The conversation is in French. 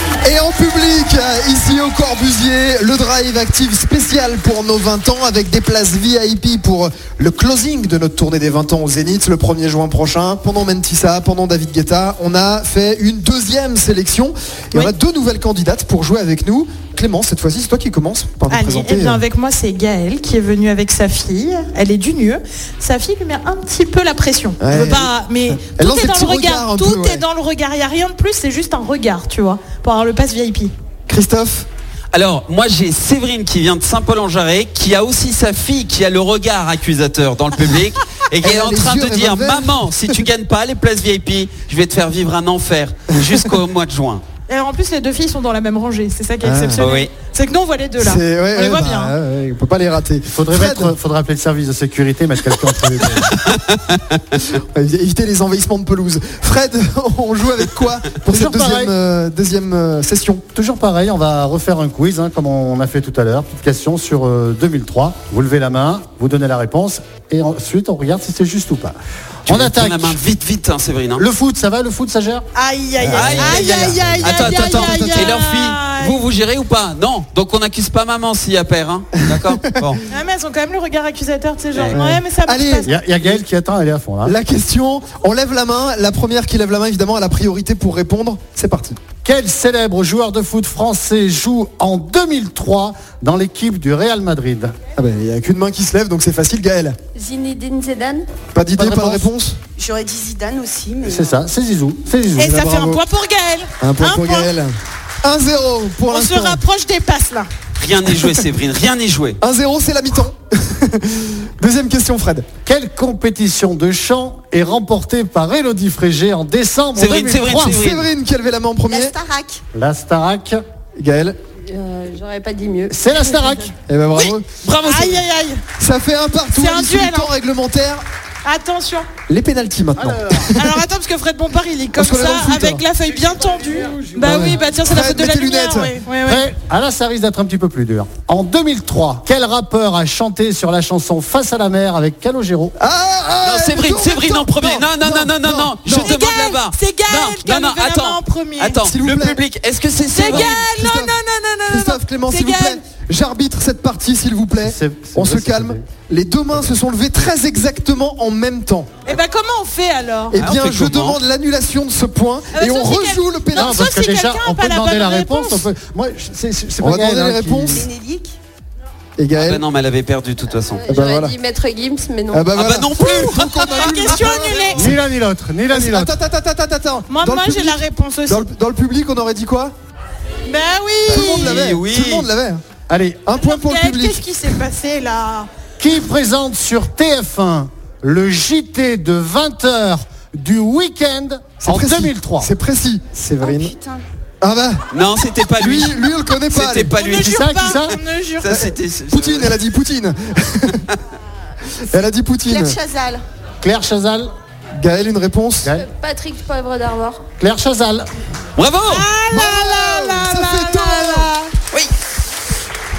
Et en public, ici au Corbusier, le Drive Active spécial pour nos 20 ans avec des places VIP pour le closing de notre tournée des 20 ans au Zénith le 1er juin prochain. Pendant Mentissa, pendant David Guetta, on a fait une deuxième sélection. Et on a deux nouvelles candidates pour jouer avec nous. Clémence, cette fois-ci, c'est toi qui commence par nous Allez, présenter. euh, eh bien avec moi c'est Gaëlle qui est venue avec sa fille. Elle est du NUE. Sa fille lui met un petit peu la pression. Je veux Ouais. pas, mais Elle tout lance est des dans le petits regard. regards un tout peu, ouais. est dans le regard. Il n'y a rien de plus, c'est juste un regard, tu vois, pour avoir le pass VIP. Christophe, Alors, moi j'ai Séverine qui vient de Saint-Paul-en-Jarret, qui a aussi sa fille qui a le regard accusateur dans le public et qui Elle est a en les train yeux de dire revolver. Maman, si tu gagnes pas les places VIP, je vais te faire vivre un enfer jusqu'au mois de juin. Et en plus les deux filles sont dans la même rangée. C'est ça qui est Ah. exceptionnel. Oui. C'est que nous on voit les deux là. c'est- ouais, on les ouais, voit bah, bien. hein. ouais, on peut pas les rater. Faudrait, Fred, mettre, euh, faudrait appeler le service de sécurité, mettre quelqu'un entre les deux. ouais, euh, éviter les envahissements de pelouse. Fred, on joue avec quoi pour cette Toujours pareil. deuxième, euh, deuxième euh, session Toujours pareil, on va refaire un quiz, hein, comme on a fait tout à l'heure. Petite question sur euh, 2003. Vous levez la main, vous donnez la réponse, et ensuite on regarde si c'est juste ou pas. Tu on vas prendre attaque. la main vite, vite, hein, Séverine. hein. Le foot, ça va Le foot, ça gère Aïe aïe aïe Aïe, aïe, aïe, aïe. Attends, attends, attends. aïe, aïe, Et leur fille, aïe. vous, vous gérez ou pas Non. Donc on n'accuse pas maman s'il y a père. hein. D'accord Bon. Ah, mais elles ont quand même le regard accusateur, tu sais genre Ouais. ouais mais ça Allez. passe pas. Il y, a- il y a Gaël qui attend, elle est à fond. là. La question, on lève la main. La première qui lève la main, évidemment, a la priorité pour répondre. C'est parti. Quel célèbre joueur de foot français joue en 2003 dans l'équipe du Real Madrid Ah ben, il n'y a qu'une main qui se lève, donc c'est facile, Gaël. Zinedine Zidane Pas d'idée, Pas pas, de de réponse J'aurais dit Zidane aussi, mais. C'est ça, c'est Zizou. C'est Zizou. Et Eh, ça fait bravo. un point pour Gaël. Un point pour Gaël. 1-0 pour On se l'instant. rapproche des passes là. Rien n'est joué, Séverine. Rien n'est joué. 1-0, c'est la mi-temps. Deuxième question, Fred. Quelle compétition de chant est remportée par Elodie Frégé en décembre Séverine, 2003 Séverine, Séverine. Séverine qui a levé la main en La premier. Starac. La Starac. Gaël. Euh, J'aurais pas dit mieux. C'est la Starac. Eh ben bravo. Bravo, Aïe Séverine. aïe aïe. Ça fait un partout. C'est un L'issue duel, du temps hein. réglementaire. Attention. Les pénalties maintenant. Alors attends parce que Fred Bompard il est comme Parce qu'on est dans le ça foot, avec hein. la feuille bien tendue. Bah Ouais. oui bah tiens c'est la Fred, faute de la mets tes lumière. lunettes. ouais, ouais, ouais. Après, ah là, ça risque d'être un petit peu plus dur. En 2003, quel rappeur a chanté sur la chanson Face à la mer avec Calogero Ah, ah, Non, elle Séverine, tourne, Séverine elle en premier. Non, tourne. non, non, non, non, non. Je C'est demande Gaël, là-bas. c'est Gaël qui a Non, non, non, levé la main attends. en premier. Attends, S'il vous le plaît. public, est-ce que c'est C'est Séverine Gaël non non non Christophe. non non. Christophe Clément, C'est s'il vous plaît. Gaël. J'arbitre cette partie, s'il vous plaît. C'est- c'est on vrai, se c'est calme. vrai. Les deux mains se sont levées très exactement en même temps. Et bah comment on fait alors Eh Ah, on bien, fait je comment demande l'annulation de ce point Ah, et sauf on si rejoue quel- le pénalty. Non, sauf si quelqu'un a on pas peut la demander bonne la réponse. réponse. on peut- Moi, je- c'est c'est- c'est On pas va Gaël, demander hein, les qui- réponses. Bénédic. Et Ah Gaël bah non, mais elle avait perdu de toute façon. bah J'aurais voilà. dit Maître Gims, mais non. Ah bah Ah voilà. bah non plus Donc on annule le Question point. annulée. Ni l'un ni l'autre, ni l'un ni l'autre. Attends, attends, attends, attends, attends. Moi Dans le moi j'ai public- la réponse aussi. Dans le, dans le public, on aurait dit quoi Bah Tout le monde oui. l'avait. oui. Tout le monde l'avait. Allez, Un point pour le Gaël, public. Qu'est-ce qui s'est passé là qui présente sur TF1 le JT de 20h du week-end C'est en précis. 2003 C'est précis. Séverine. Putain. Ah bah, Non, c'était pas lui, lui. lui, on le connaît pas. C'était lui. pas On lui. ne Qui jure ça, qui pas. ça On ne jure Ça, c'était. Poutine, elle a dit Poutine. elle a dit Poutine. Claire Chazal. Claire Chazal Gaël, une réponse. Gaël. Euh, Patrick Poivre d'Arvor. Claire Chazal Bravo Bravo, Ah ça fait tort.